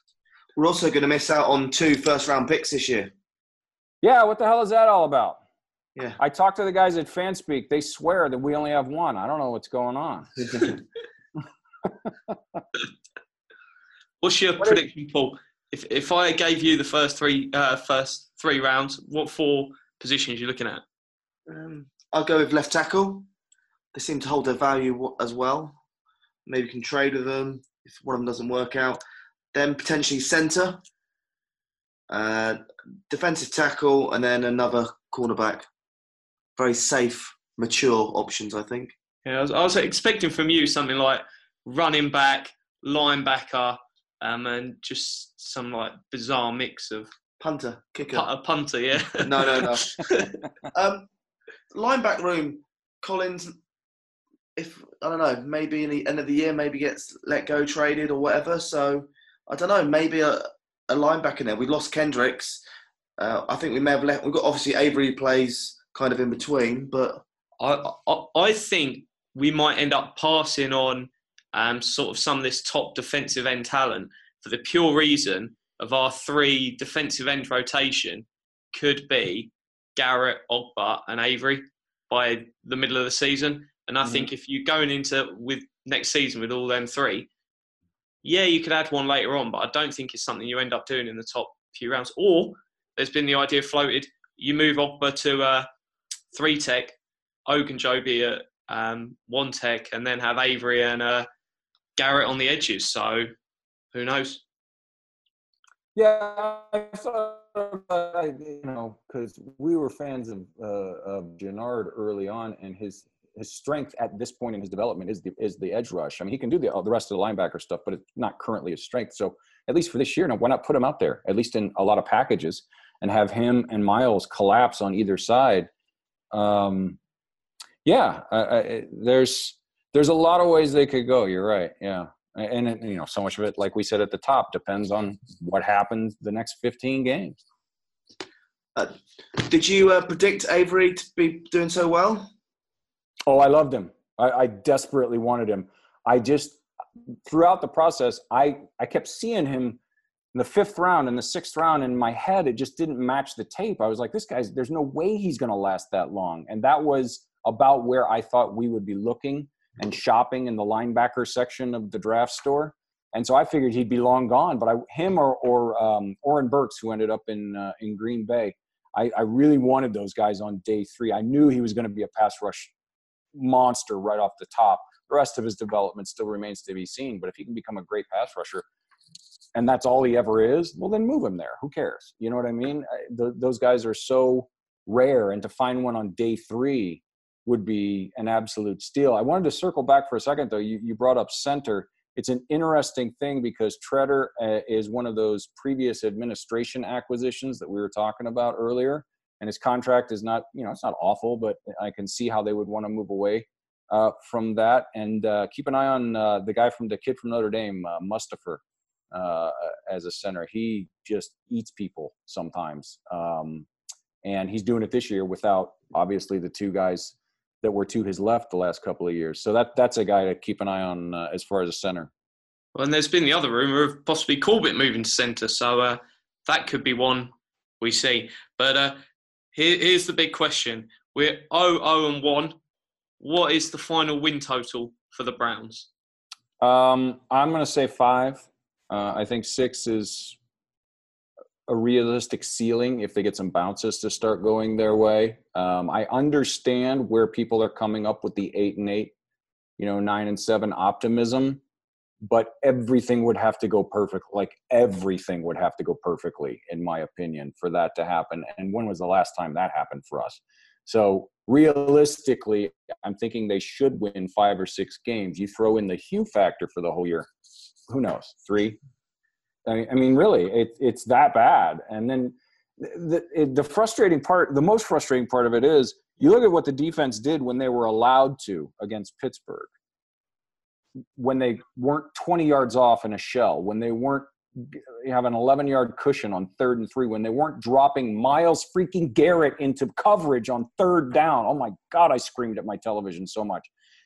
We're also going to miss out on two first round picks this year. Yeah, what the hell is that all about? Yeah. I talked to the guys at FanSpeak. They swear that we only have one. I don't know what's going on. what's your what prediction, Paul? If if I gave you the first three uh, first three rounds, what four positions you're looking at? Um, I'll go with left tackle. They seem to hold their value as well. Maybe can trade with them if one of them doesn't work out. Then potentially centre, uh, defensive tackle, and then another cornerback very safe, mature options, I think. Yeah, I was, I was expecting from you something like running back, linebacker, um, and just some like bizarre mix of punter, kicker, a punter. Yeah. no, no, no. um, lineback room, Collins. If I don't know, maybe in the end of the year, maybe gets let go, traded or whatever. So I don't know, maybe a, a linebacker there. We lost Kendricks. Uh, I think we may have left. We've got obviously Avery plays kind of in between. But I, I, I think we might end up passing on um, sort of some of this top defensive end talent for the pure reason of our three defensive end rotation could be Garrett, Ogbah, and Avery by the middle of the season. And I mm-hmm. think if you're going into with next season with all them three, yeah, you could add one later on, but I don't think it's something you end up doing in the top few rounds. Or there's been the idea floated, you move Ogbah to uh, three tech, Og and Ogunjobi at um, one tech, and then have Avery and uh, Garrett on the edges. So who knows? Yeah, I thought you know because we were fans of uh, of Genard early on, and his his strength at this point in his development is the is the edge rush. I mean, he can do the the rest of the linebacker stuff, but it's not currently his strength. So at least for this year, now why not put him out there at least in a lot of packages and have him and Myles collapse on either side um, Yeah, uh, uh, there's there's a lot of ways they could go. You're right. Yeah, and, and you know, so much of it, like we said at the top, depends on what happens the next 15 games. Uh, did you uh, predict Avery to be doing so well? Oh, I loved him. I, I desperately wanted him. I just throughout the process, I I kept seeing him in the fifth round and the sixth round in my head. It just didn't match the tape. I was like, this guy's. There's no way he's going to last that long. And that was about where I thought we would be looking and shopping in the linebacker section of the draft store. And so I figured he'd be long gone. But I, him or or um, Oren Burks, who ended up in uh, in Green Bay, I, I really wanted those guys on day three. I knew he was going to be a pass rush monster right off the top. The rest of his development still remains to be seen. But if he can become a great pass rusher, and that's all he ever is, well, then move him there. Who cares? You know what I mean? The, those guys are so rare, and to find one on day three would be an absolute steal. I wanted to circle back for a second, though. You, you brought up center. It's an interesting thing because Tretter uh, is one of those previous administration acquisitions that we were talking about earlier and his contract is not you know it's not awful but i can see how they would want to move away uh, from that and uh, keep an eye on uh, the guy from the kid from notre dame uh, uh, as a center he just eats people sometimes um, and he's doing it this year without obviously the two guys that were to his left the last couple of years so that that's a guy to keep an eye on uh, as far as a center well, and there's been the other rumor of possibly Corbett moving to centre, so that could be one we see. But here, here's the big question: We're 0 0 and one. What is the final win total for the Browns? Um, I'm going to say five. Uh, I think six is a realistic ceiling if they get some bounces to start going their way. Um, I understand where people are coming up with the eight and eight, you know, nine and seven optimism but everything would have to go perfect like everything would have to go perfectly in my opinion for that to happen. And when was the last time that happened for us? So realistically i'm thinking they should win five or six games. You throw in the hue factor for the whole year. Who knows? Three i mean really it, it's that bad and then the, the frustrating part the most frustrating part of it is you look at what the defense did when they were allowed to against pittsburgh when they weren't 20 yards off in a shell, when they weren't have an 11 yard cushion on third and three, when they weren't dropping Myles freaking Garrett into coverage on third down. Oh my God, I screamed at my television so much.